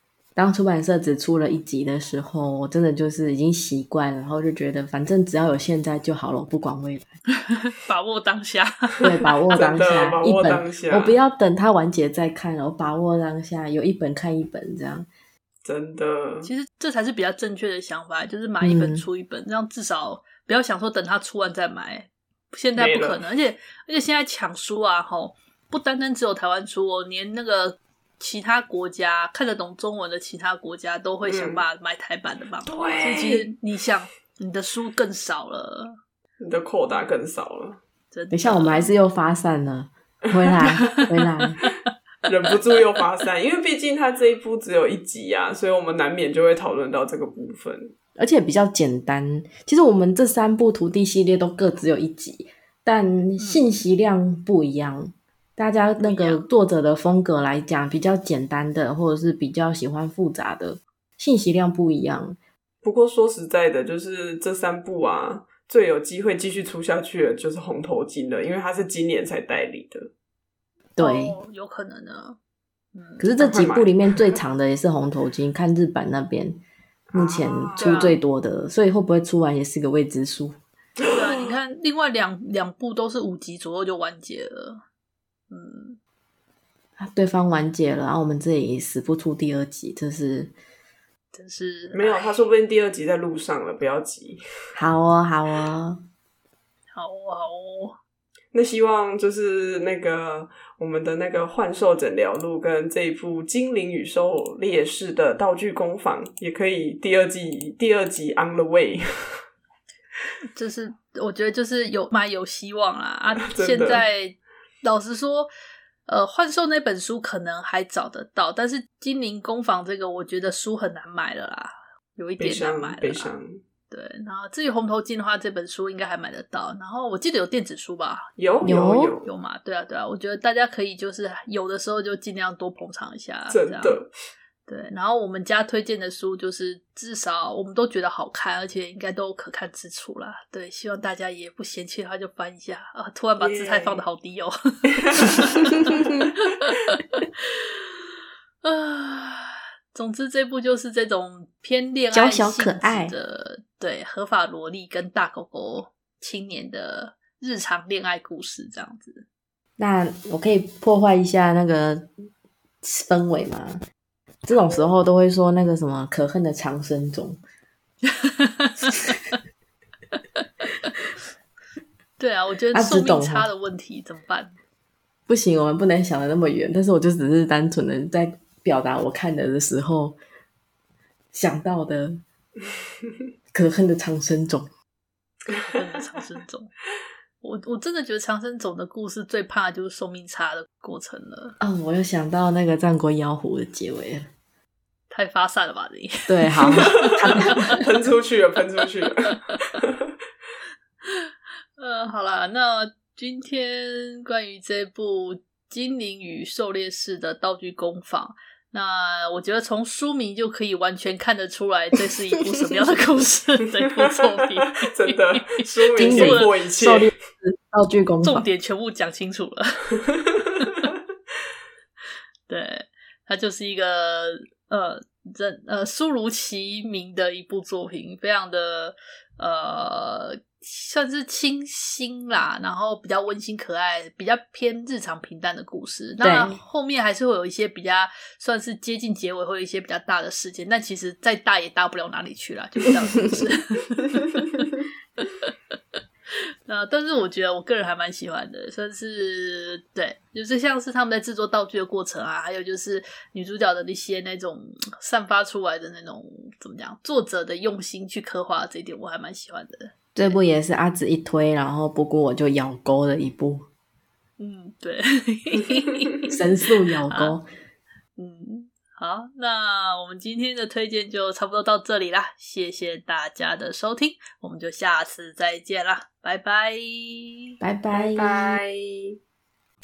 当出版社只出了一集的时候，我真的就是已经习惯了，然后就觉得反正只要有现在就好了，我不管未来。把握当下， 对，把 握当真的下，把一握本，当下，我不要等它完结再看了，我把握当下，有一本看一本这样。真的，其实这才是比较正确的想法，就是买一本嗯出一本，这样至少不要想说等它出完再买，现在没不了可能。而且而且现在抢书啊，吼，不单单只有台湾出哦，连那个其他国家看得懂中文的其他国家都会想嗯办法买台版的漫画，所对以其实你想你的书更少了，你的扣打更少了，真的。等一下，我们还是又发散了，回来，回来。忍不住又发散，因为毕竟它这一部只有一集啊，所以我们难免就会讨论到这个部分。而且比较简单。其实我们这三部徒弟系列都各只有一集，但信息量不一样。大家不那一个样作者的风格来讲，比较简单的，或者是比较喜欢复杂的，信息量不一样。不过说实在的，就是这三部啊，最有机会继续出下去的就是红头巾了，因为它是今年才代理的。对，哦有可能呢。嗯，可是这几部里面最长的也是红头巾，看日版那边目前啊出最多的，所以会不会出完也是个未知数。对啊，你看另外两两部都是五集左右就完结了，嗯。啊对方完结了，然后我们这里死不出第二集，这是真是没有，哎他说不定第二集在路上了，不要急。好哦，好哦。好哦好哦，那希望就是那个我们的那个幻兽诊疗录跟这一部《精灵与狩猎士的道具工坊》也可以第二季第二集 on the way。！就是我觉得就是有蛮有希望啦啊 真的现在老实说，呃，幻兽那本书可能还找得到，但是精灵工坊这个我觉得书很难买了啦。有一悲点难伤买，悲。伤对，然后至于《红头巾》的话，这本书应该还买得到。然后我记得有电子书吧？有有有，有嘛？对啊，对啊，我觉得大家可以就是有的时候就尽量多捧场一下，真这样的对，然后我们家推荐的书就是至少我们都觉得好看，而且应该都有可看之处啦。对，希望大家也不嫌弃的话就翻一下啊。突然把姿态放的好低哦。 啊，总之这部就是这种偏恋爱娇小可性质爱的，对，合法萝莉跟大狗狗青年的日常恋爱故事这样子。那我可以破坏一下那个氛围吗？这种时候都会说那个什么可恨的长生种，对啊，我觉得啊只寿命懂差哦的问题怎么办？不行，我们不能想的那么远。但是我就只是单纯的在表达我看的的时候想到的可恨的长生种。跟长生 种。我我真的觉得长生种的故事最怕的就是寿命差的过程了，哦，我又想到那个战国妖狐的结尾了。太发散了吧你？ 对，好， 喷出去了，喷出去了。。呃，好啦，那今天关于这部《精灵与狩猎士的道具工坊》，那我觉得从书名就可以完全看得出来，这是一部什么样的 故 事的一部作品 真的，书名经点典破一切狩。猎师道具工重坊，点全部讲清楚了。对，它就是一个呃，这呃书如其名的一部作品，非常的呃，算是清新啦，然后比较温馨可爱，比较偏日常平淡的故事。那对后面还是会有一些比较算是接近结尾，会有一些比较大的事件，但其实再大也大不了哪里去啦，就是这样的故事。呃，但是我觉得我个人还蛮喜欢的，算是对，就是像是他们在制作道具的过程啊，还有就是女主角的一些那种嗯散发出来的那种怎么讲，作者的用心去刻画这一点，我还蛮喜欢的。这部也是阿紫一推，然后不过我就咬钩的一部，嗯，对，神速咬钩。嗯，好，那我们今天的推荐就差不多到这里啦，谢谢大家的收听，我们就下次再见啦，拜拜。拜拜。拜拜，